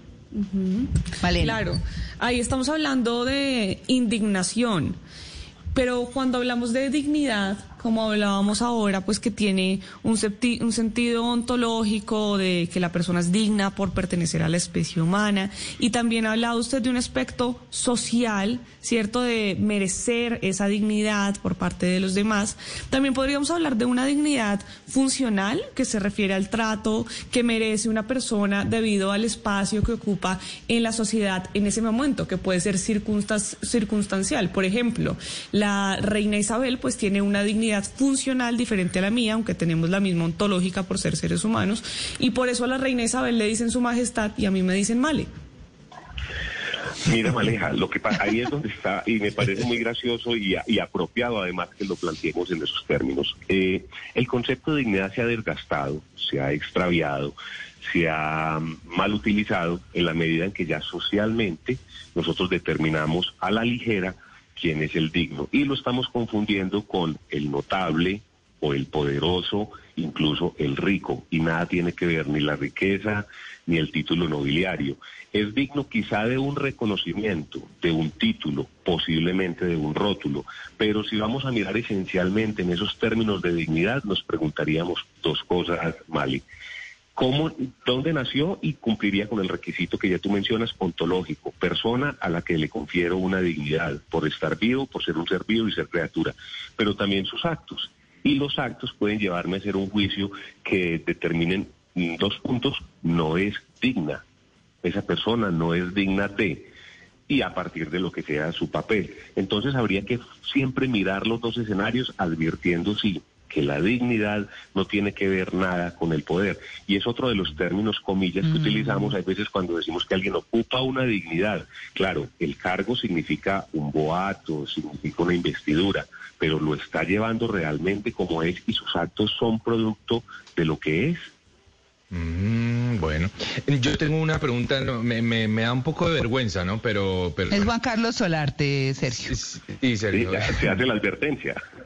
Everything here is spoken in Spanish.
Claro, ahí estamos hablando de indignación, pero cuando hablamos de dignidad, como hablábamos ahora, pues que tiene un, un, sentido ontológico de que la persona es digna por pertenecer a la especie humana. Y también ha hablado usted de un aspecto social, ¿cierto? De merecer esa dignidad por parte de los demás. También podríamos hablar de una dignidad funcional que se refiere al trato que merece una persona debido al espacio que ocupa en la sociedad en ese momento, que puede ser circunstancial. Por ejemplo, la reina Isabel pues tiene una dignidad funcional diferente a la mía, aunque tenemos la misma ontológica por ser seres humanos, y por eso a la reina Isabel le dicen su majestad y a mí me dicen male. Mira, Maleja, lo que ahí es donde está, y me parece muy gracioso y, apropiado además que lo planteemos en esos términos. Eh, el concepto de dignidad se ha desgastado, se ha extraviado, se ha mal utilizado en la medida en que ya socialmente nosotros determinamos a la ligera quién es el digno. Y lo estamos confundiendo con el notable o el poderoso, incluso el rico. Y nada tiene que ver ni la riqueza ni el título nobiliario. Es digno quizá de un reconocimiento, de un título, posiblemente de un rótulo. Pero si vamos a mirar esencialmente en esos términos de dignidad, nos preguntaríamos dos cosas, Mali cómo, dónde nació y cumpliría con el requisito que ya tú mencionas, ontológico, persona a la que le confiero una dignidad por estar vivo, por ser un ser vivo y ser criatura, pero también sus actos. Y los actos pueden llevarme a hacer un juicio que determinen dos puntos, no es digna, esa persona no es digna de, y a partir de lo que sea su papel. Entonces habría que siempre mirar los dos escenarios advirtiendo si que la dignidad no tiene que ver nada con el poder. Y es otro de los términos, comillas, que mm. utilizamos a veces cuando decimos que alguien ocupa una dignidad. Claro, el cargo significa un boato, significa una investidura, pero lo está llevando realmente como es y sus actos son producto de lo que es. Mm, bueno, yo tengo una pregunta, me, da un poco de vergüenza, ¿no? Pero, es Juan Carlos Solarte, Sergio. Sí, Sergio. se hace la advertencia.